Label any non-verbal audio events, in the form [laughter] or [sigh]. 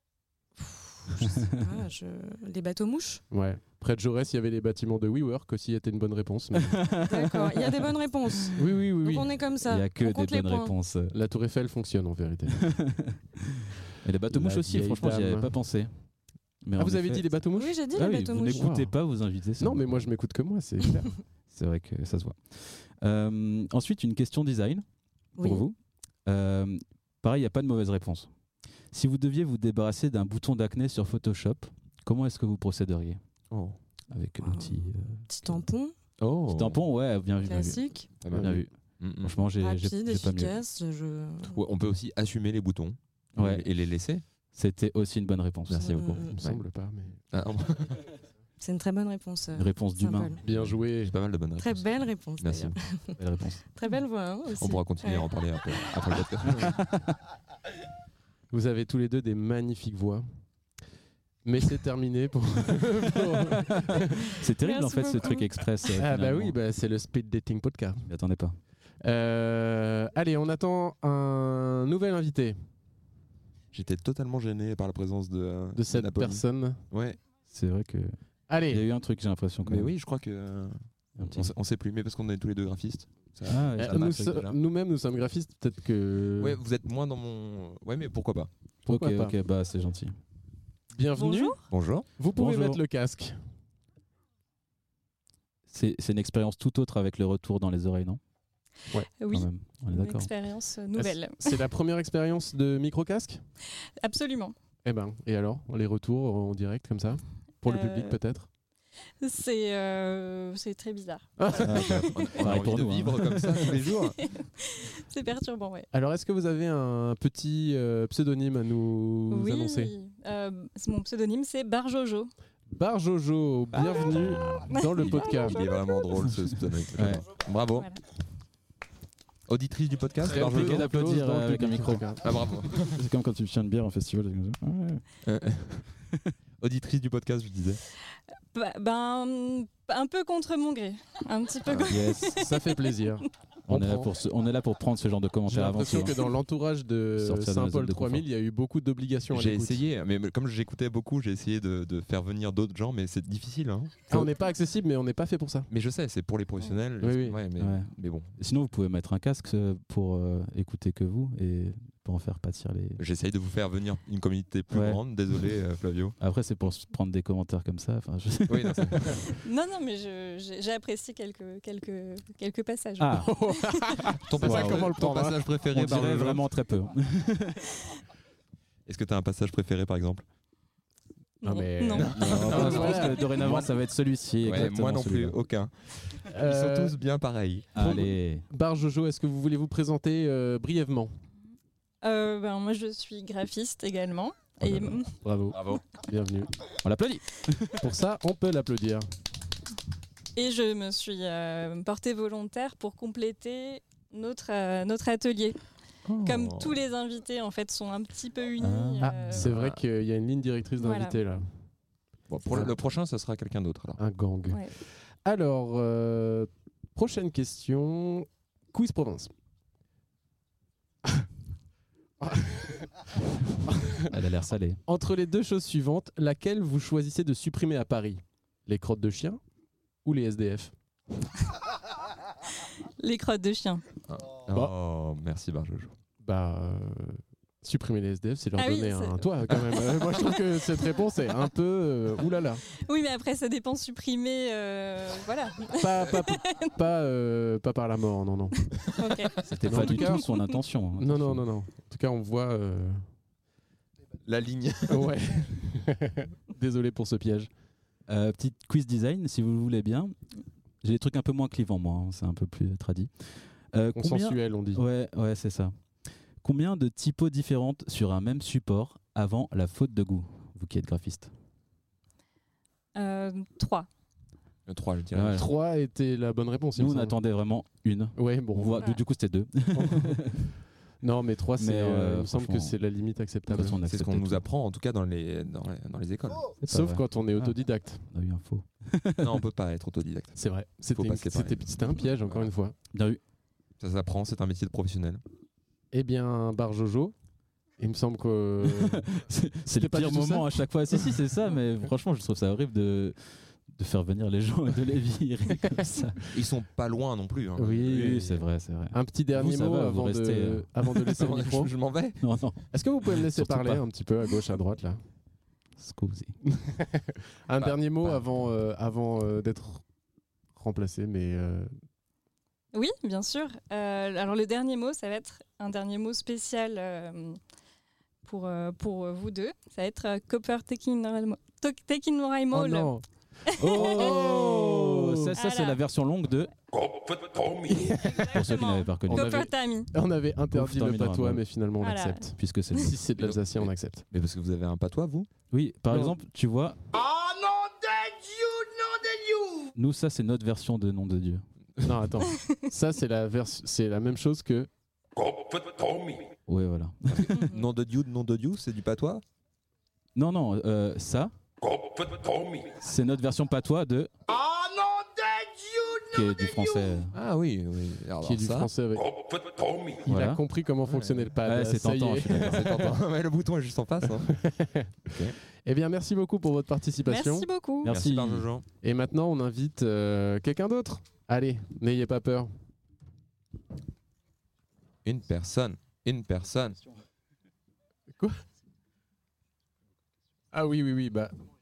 ah, je... Les bateaux mouches. Ouais. Près de Jaurès, il y avait les bâtiments de WeWork aussi, était une bonne réponse. mais- [laughs] [laughs] D'accord. Il y a des bonnes réponses. Oui, oui, oui. Donc oui. on est comme ça. On compte les points. [laughs] La Tour Eiffel fonctionne en vérité. Et les bateaux mouches La aussi, vieille franchement, j'y avais dame. pas pensé. Mais Ah, en vous avez effet- dit les bateaux mouches Oui, j'ai dit Ah les bateaux Vous mouches. n'écoutez pas vos invités, ça. Non, mais moi je m'écoute que moi, c'est [laughs] clair. C'est vrai que ça se voit. Euh, ensuite, une question design pour Oui. vous. Euh, pareil, il n'y a pas de mauvaise réponse. Si vous deviez vous débarrasser d'un bouton d'acné sur Photoshop, comment est-ce que vous procéderiez Oh. Avec un petit, euh, Petit tampon, Oh. Oh. petit tampon, ouais, bien vu. bien vu. Classique. Pas Ah, mal, Ah bien vu. Mm, Franchement, Eh, j'ai j'ai- rapide, j'ai pas mieux. efficace. Je... Ouais, on peut aussi assumer les boutons Ouais. et les laisser. C'était aussi une bonne réponse. Merci beaucoup. Il me semble pas, mais. Ah, on- C'est une très bonne réponse. euh, Réponse d'humain. Saint-Paul. Bien joué. J'ai pas mal de bonnes Très réponses. belle réponse. Merci. d'ailleurs. Belle réponse. Très belle voix. hein, aussi. On pourra continuer à en Ouais. parler après, après le podcast. Vous avez tous les deux des magnifiques voix. Mais c'est terminé [laughs] pour. pour- C'est terrible, Merci en fait, ce beaucoup. truc express, euh, ah bah finalement. oui, bah, c'est le speed dating podcast. Je m'y attendais pas. Euh, allez, on attend un nouvel invité. J'étais totalement gêné par la présence de, De cette Napoli. personne. Ouais. C'est vrai que. Allez. Ah, Il y a eu un truc, j'ai l'impression. quand Mais même. oui, je crois que. euh, Un petit- On sait, on sait plus, mais parce qu'on est tous les deux graphistes. Ça- Ah, Euh, ça nous marche so- déjà. Nous-mêmes, nous sommes graphistes, peut-être que. Ouais, vous êtes moins dans mon. Ouais, mais pourquoi pas Pourquoi ok, pas ok, bah c'est gentil. Bienvenue. Bonjour. Vous pouvez Bonjour. mettre le casque. C'est c'est une expérience tout autre avec le retour dans les oreilles, non Ouais. Euh, Oui. Quand même. On est Une d'accord. expérience euh, nouvelle. C'est la première expérience de micro-casque Absolument. Eh ben, et alors Les retours en direct, comme ça Pour le Euh, public, peut-être C'est euh, c'est très bizarre. Ah, [laughs] on a envie de hein. vivre comme ça tous [laughs] les jours. C'est perturbant, ouais. Alors, est-ce que vous avez un petit euh, pseudonyme à nous oui. annoncer euh, c'est- mon pseudonyme, c'est Barjojo. Bar Jojo, bienvenue dans le podcast. Il est vraiment drôle ce pseudo. Ouais. Bravo. Auditrice du podcast, C'est Barbe compliqué Blanche. d'applaudir euh, avec un micro. Ah bravo. C'est comme quand tu tiens une bière en festival. c'est comme ça. Ouais. Euh, [laughs] Auditrice du podcast, je disais. Bah, ben, un peu contre mon gré. Un petit Ah. peu contre- [laughs] ça fait plaisir. On, On est là prend. pour ce- on est là pour prendre ce genre de J'ai commentaires avant hein. l'impression que dans l'entourage de Sortir de la zone Saint-Paul de confort. 3000, il y a eu beaucoup d'obligations à J'ai l'écoute. essayé, mais comme j'écoutais beaucoup, j'ai essayé de, de faire venir d'autres gens, mais c'est difficile. hein. Ah, on n'est pas accessible, mais on n'est pas fait pour Euh, ça. Mais je sais, c'est pour les professionnels. Oui, oui. Ouais, mais, Ouais. mais bon. Sinon, vous pouvez mettre un casque euh, pour euh, écouter que vous et d'en faire pâtir les. J'essaye de vous faire venir une communauté plus Ouais. grande. Désolé, euh, Flavio. Après, c'est pour se prendre des commentaires comme ça. Enfin, je- [laughs] Oui, non, c'est- Non, non, mais je- j'ai j'ai apprécié quelques, quelques, quelques passages. Ah. Ton passage, Waouh. ton hein passage préféré On dirait Barbe vraiment très peu. Est-ce que tu as un passage préféré, par exemple Non, mais- euh, Non. Non, je pense que dorénavant, ça va être celui-ci, Ouais, exactement moi non plus, celui-là. Ah, aucun. Ils sont tous bien pareils. Allez. Euh, Bar Jojo, est-ce que vous voulez vous présenter euh, brièvement Euh, ben, moi, je suis graphiste également. et Bravo. Bienvenue. On l'applaudit. Pour ça, on peut l'applaudir. Et je me suis euh, portée volontaire pour compléter notre, euh, notre atelier. Comme tous les invités, en fait, sont un petit peu unis. Ah, euh, c'est vrai qu'il y a une ligne directrice Voilà. d'invité là. Bon, pour le, le prochain, ça sera quelqu'un d'autre. alors. Un gang. Ouais. Alors, euh, prochaine question. Quiz Provence. Elle a l'air salée. Entre les deux choses suivantes, laquelle vous choisissez de supprimer à Paris Les crottes de chien ou les SDF Les crottes de chien. Oh, merci Barjojo. Bah, euh, supprimer les SDF, c'est leur Ah oui, donner c'est- un toit quand même. Euh, Moi, je trouve que cette réponse est un peu. euh, oulala. Oui, mais après, ça dépend supprimer. euh, [laughs] voilà. Pas, pas, pas, euh, pas par la mort, non, non. Ok. C'était Non, en pas du tout cas- tout son intention. hein. Non, non, non, non. En tout cas, on voit. euh, La ligne. Ouais. [laughs] Désolé pour ce piège. Euh, petite quiz design, si vous le voulez bien. J'ai des trucs un peu moins clivants, moi. hein, C'est un peu plus tradit. Euh, combien- Consensuel, on dit. Ouais, ouais, c'est ça. Combien de typos différentes sur un même support avant la faute de goût Vous qui êtes graphiste. Euh, trois. Le 3, je dirais. Ouais. 3 était la bonne réponse. il Nous, me on semble. attendait vraiment une. Ouais, bon. [laughs] On voit- Voilà. Du coup, c'était deux. [laughs] Non, mais 3, c'est. Mais, euh, euh, il me semble que franchement, c'est la limite acceptable. de toute façon, on C'est ce acceptait qu'on nous tout. apprend, en tout cas, dans les, dans les, dans les écoles. C'est pas Sauf vrai. quand on est Ah. autodidacte. On a eu un faux. [laughs] non, on peut pas être autodidacte. C'est vrai. Faut C'était passer par c'était- les- c'était un piège, encore une fois. Bien [laughs] vu. Ça s'apprend, c'est un métier de professionnel. Eh bien, Bar Jojo, il me [laughs] semble que. [laughs] C'est le C'était pas pire du tout ça moment à chaque fois. Si, si, c'est [laughs] ça, mais franchement, je trouve ça horrible de, de faire venir les gens et de les [laughs] virer comme ça. Ils sont pas loin non plus. hein. Oui, Oui, c'est vrai, c'est vrai. Un petit dernier Vous, ça mot va, vous avant, restez, de, euh. avant de [laughs] laisser le micro. Je m'en vais. Non, non, Est-ce que vous pouvez me laisser Surtout parler pas. un petit peu à gauche, à [laughs] droite, là scusi. Un Bah, Pas- dernier mot avant, euh, avant euh, d'être remplacé, mais. euh, Oui, bien sûr. Euh, alors le dernier mot, ça va être un dernier mot spécial euh, pour, euh, pour vous deux. Ça va être euh, Copper Taking Noraimo- To- Taking Noraimo. Oh non Oh Ça, ça, c'est Voilà. la version longue de. Pour ceux qui n'avaient pas reconnu. On Copper avait- Tammy. On avait interdit Ouf, le terminera, patois, ouais. mais finalement on Voilà. l'accepte. Puisque c'est. Si c'est de Mais- l'alsacien, on mais- accepte. Mais parce que vous avez un patois, vous Oui, par Non. exemple, tu vois, Oh, nom de Dieu, nom de Dieu nous, ça, c'est notre version de Nom de Dieu. Non, attends. Ça, c'est la, vers- c'est la même chose que. Ouais, voilà. Mhm. Nom de Dieu, nom de Dieu, c'est du patois Non, non, euh, ça, c'est notre version patois de. Oh, nom de Dieu, qui est du français. euh, Ah oui, oui. Alors, Qui est du ça, français avec. Il Voilà. a compris comment fonctionnait le pad. Ouais, c'est ça y tentant, est. je suis d'accord. [laughs] c'est tentant. [laughs] Ouais, le bouton est juste en face. hein. Eh bien, merci beaucoup pour votre participation. Merci beaucoup. Merci. Barjojo. Et maintenant, on invite euh, quelqu'un d'autre. Allez, n'ayez pas peur. Une personne, une personne. Ah oui, oui, oui. Bah,